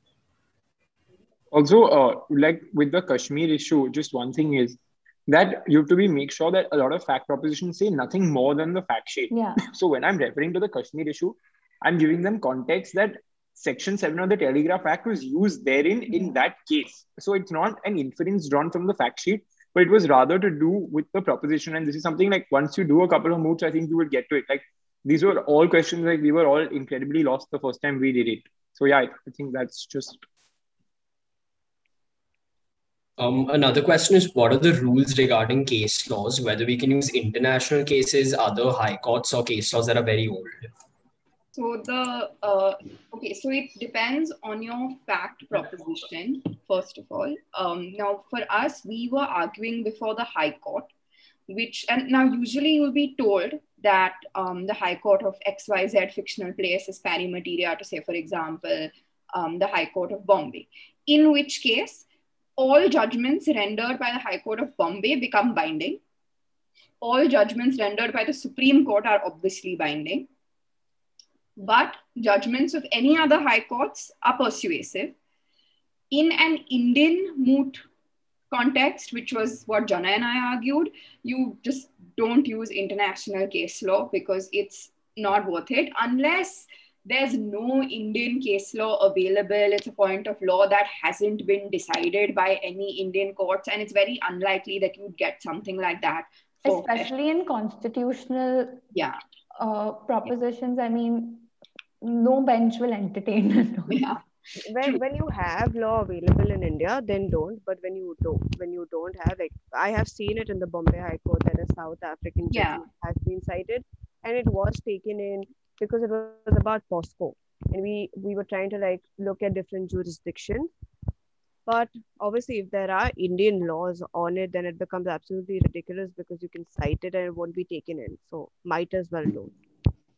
Also, uh, like with the Kashmir issue, just one thing is that you have to be make sure that a lot of fact propositions say nothing more than the fact sheet. Yeah. So when I'm referring to the Kashmir issue, I'm giving them context that Section 7 of the Telegraph Act was used therein in that case. So it's not an inference drawn from the fact sheet, but it was rather to do with the proposition. And this is something like once you do a couple of moots, I think you will get to it. Like these were all questions like we were all incredibly lost the first time we did it. So yeah, I, I think that's just Um, another question is what are the rules regarding case laws, whether we can use international cases, other high courts, or case laws that are very old? So the uh, okay, so it depends on your fact proposition. First of all, um, now for us, we were arguing before the High Court, which and now usually you'll be told that um, the High Court of X Y Z fictional place is pari materia to say, for example, um, the High Court of Bombay. In which case, all judgments rendered by the High Court of Bombay become binding. All judgments rendered by the Supreme Court are obviously binding. But judgments of any other high courts are persuasive. In an Indian moot context, which was what Jana and I argued, you just don't use international case law because it's not worth it unless there's no Indian case law available. It's a point of law that hasn't been decided by any Indian courts, and it's very unlikely that you'd get something like that. Especially in constitutional yeah uh, propositions. I mean, no bench will entertain it. yeah when when you have law available in India, then don't. But when you don't, when you don't have, like I have seen it in the Bombay High Court that a South African Yeah. has been cited, and it was taken in because it was about POCSO, and we we were trying to like look at different jurisdictions. But obviously, if there are Indian laws on it, then it becomes absolutely ridiculous because you can cite it and it won't be taken in. So might as well don't.